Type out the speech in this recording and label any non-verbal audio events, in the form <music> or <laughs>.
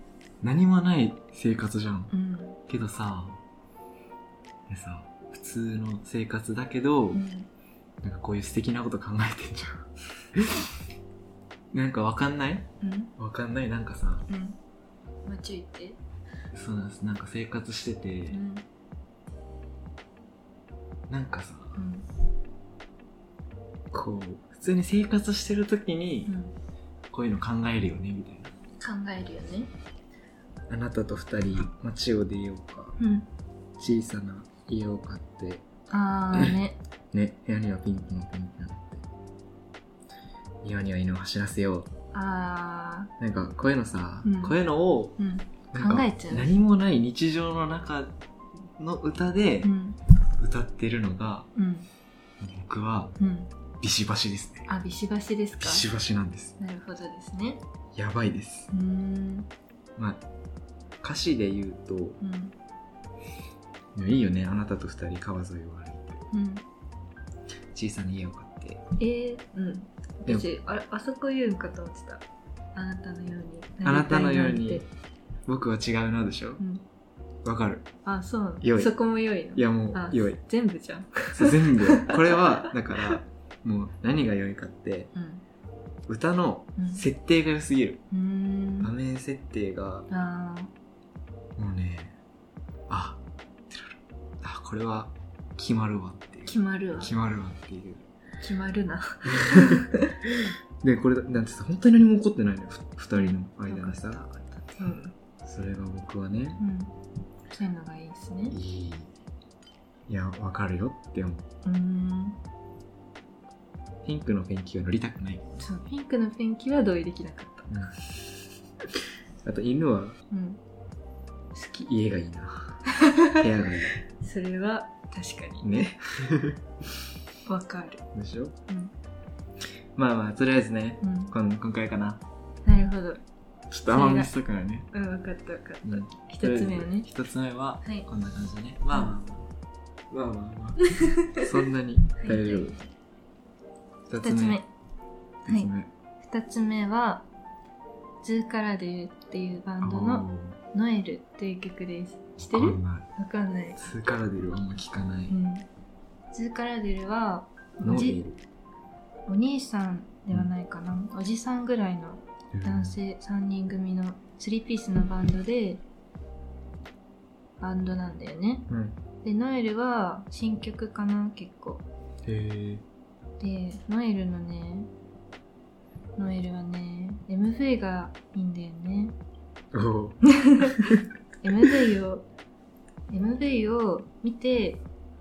何もない生活じゃんうんけどさでさ普通の生活だけど、うんなんかこういう素敵なこと考えてんじゃんなんかわかんないうんわかんないなんかさうんもうちょい言ってそうなんですなんか生活してて、うんなんかさうんこう普通に生活してる時うにんこういうの考えるよねみたいな考えるよねあなたと二人街を出ようかうん小さな家を買ってああねね部屋にはピンクのピンクなって庭には犬を走らせよああうなんかこういうのさ、うんこういうのをうんなんか考えちゃう何もない日常の中の歌でうん歌ってるのが、うん僕はうんビシバシですねあビシバシですビかシバシなんですなるほどですねやばいですうーんまあ歌詞で言うとうんでもいいよねあなたと二人川沿いを歩いてうん小さな家を買ってえー、うんでも私ああそこ言うんかと思ってたあなたのようにあなたのようなりにたいなんて僕は違うのでしょうんわかるあそうな良いのそこも良いのいやもあう良い全部じゃんそう全部これはだからもう何が良いかってうん歌のうん設定が良すぎるうー場ん面設定があーもうねああこれは決まるわっていう決まるわ決まるわっていう決まるなでこれなんてさ本当に何も起こってないのよふ二人の間にさうん、それが僕はねうん、そういうのがいいですねいいいやわかるよって思ううーんピンクのペンキは塗りたくない、そうピンクのペンキは同意できなかったあと犬はうん好き家がい <laughs> いな部屋がいそれは確かいにねわかるでしょうん、まあまあとりあえずねうん、こん今回かななるほどちょっとあんま見せたくないねうん分かった分かったうん一つ目はね一つ目ははいこんな感じでねまあまあまあまあまあま <laughs> あそんなに大丈夫二二つ目二つ目2つ目はズーカラデーっていうバンドのあノエルっていう曲です。知ってーるわかんないわかんない。ツーカラデルはあんま聞かないうん。ズーカラデルは、おノエじル、お兄さんではないかな。おじさんぐらいのうん男性3人組の3ピースのバンドで、バンドなんだよね。うんで、ノエルは新曲かな、結構。へえで、ノエルのね、ノエルはね、MV がいいんだよね。お MV を MV を見て